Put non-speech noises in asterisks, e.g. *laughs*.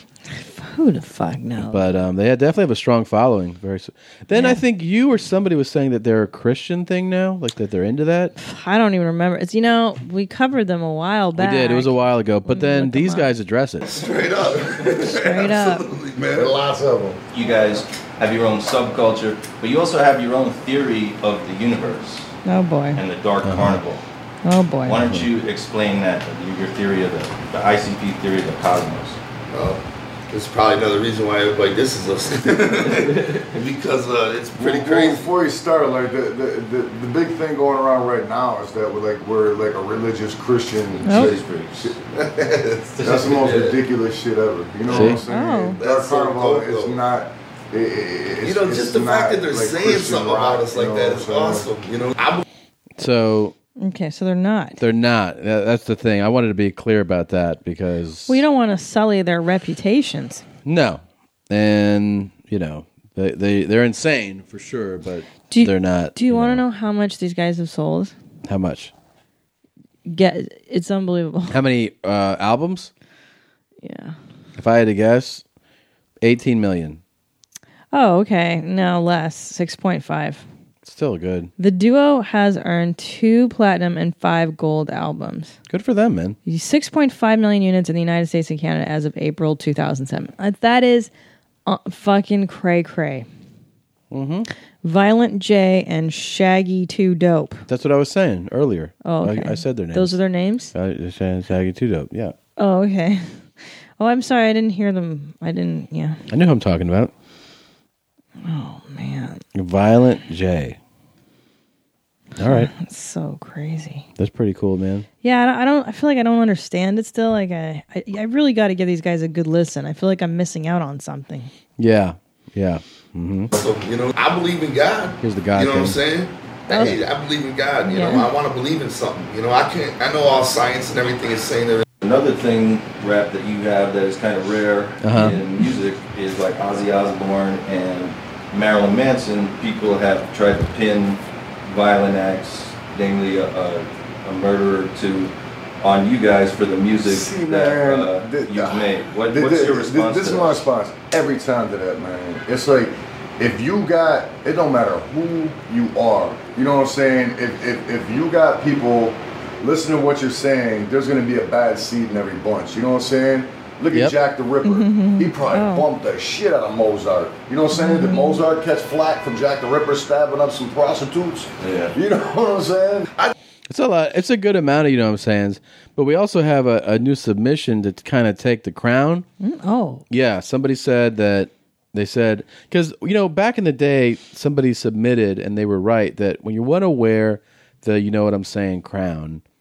*laughs* Who the fuck knows? But um, they had- definitely have a strong following. Very. s- Then I think you or somebody was saying that they're a Christian thing now, like that they're into that. *sighs* I don't even remember. It's you know we covered them a while back. We did. It was a while ago, but then these guys address it. Straight up. Straight up. man. Lots of them. You guys have your own subculture, but you also have your own theory of the universe Oh boy. and the dark Uh-huh. carnival. Oh boy. Why don't you explain that, your theory of the, the ICP theory of the cosmos? Oh, it's probably another reason why everybody disses us. *laughs* because uh, it's pretty Well, crazy. Before you start, like the, the, the, the big thing going around right now is that we're like we're like a religious Christian. Oh. shit. *laughs* That's the most ridiculous shit ever. You know See? what I'm saying? Oh. Dark That's so Carnival dope, is though. not. It, it, it's, you know, it's just the not, fact that they're like, saying Christian something rock, about us like you know what that is I'm saying? awesome. You know, I So Okay, so they're not. they're not. Tha- That's the thing. I wanted to be clear about that because We don't want to sully their reputations. no, and you know they they they're insane for sure, but Do you- they're not. Do you want to know how much these guys have sold? How much? Get it's unbelievable. How many uh, albums? Yeah. If I had to guess, eighteen million. Oh, okay. No, less. 6.5. Still good. The duo has earned two platinum and five gold albums. Good for them, man. 6.5 million units in the United States and Canada as of April 2007. Uh, That is uh, fucking cray cray. Mm-hmm. Violent J and Shaggy 2 Dope. That's what I was saying earlier. Oh, okay. I, I said their names. Those are their names? I just said Shaggy Two Dope. Yeah, Oh, okay. Oh, I'm sorry. I didn't hear them. I didn't, yeah. I knew who I'm talking about. Oh, man. Violent J. All right, That's so crazy. that's pretty cool, man. Yeah, I don't, I don't. I feel like I don't understand it still. Like I, I, I really got to give these guys a good listen. I feel like I'm missing out on something. Yeah, yeah. hmm So, you know, I believe in God. Here's the God You know what I'm thing. saying? Hey, I believe in God. You know, Yeah. I want to believe in something. You know, I can't. I know all science and everything is saying there. Another thing, rap that you have that is kind of rare Uh-huh. in music is like Ozzy Osbourne and Marilyn Manson. People have tried to pin violent acts, namely a, a, a murderer, to on you guys for the music See, that man, uh, th- you've made. What, Th- what's th- your th- response? This to is that? my response every time to that, man. It's like if you got it don't matter who you are. You know what I'm saying? If if, if you got people listening to what you're saying, there's gonna be a bad seed in every bunch. You know what I'm saying? Look Yep. at Jack the Ripper. He probably bumped the shit out of Mozart. You know what I'm saying? Did Mozart catch flack from Jack the Ripper stabbing up some prostitutes? *laughs* Yeah. You know what I'm saying? I It's a lot. It's a good amount of you know what I'm saying. But we also have a, a new submission to kind of take the crown. Oh, Yeah, somebody said that they said because you know back in the day somebody submitted and they were right that when you want to wear the you know what I'm saying crown,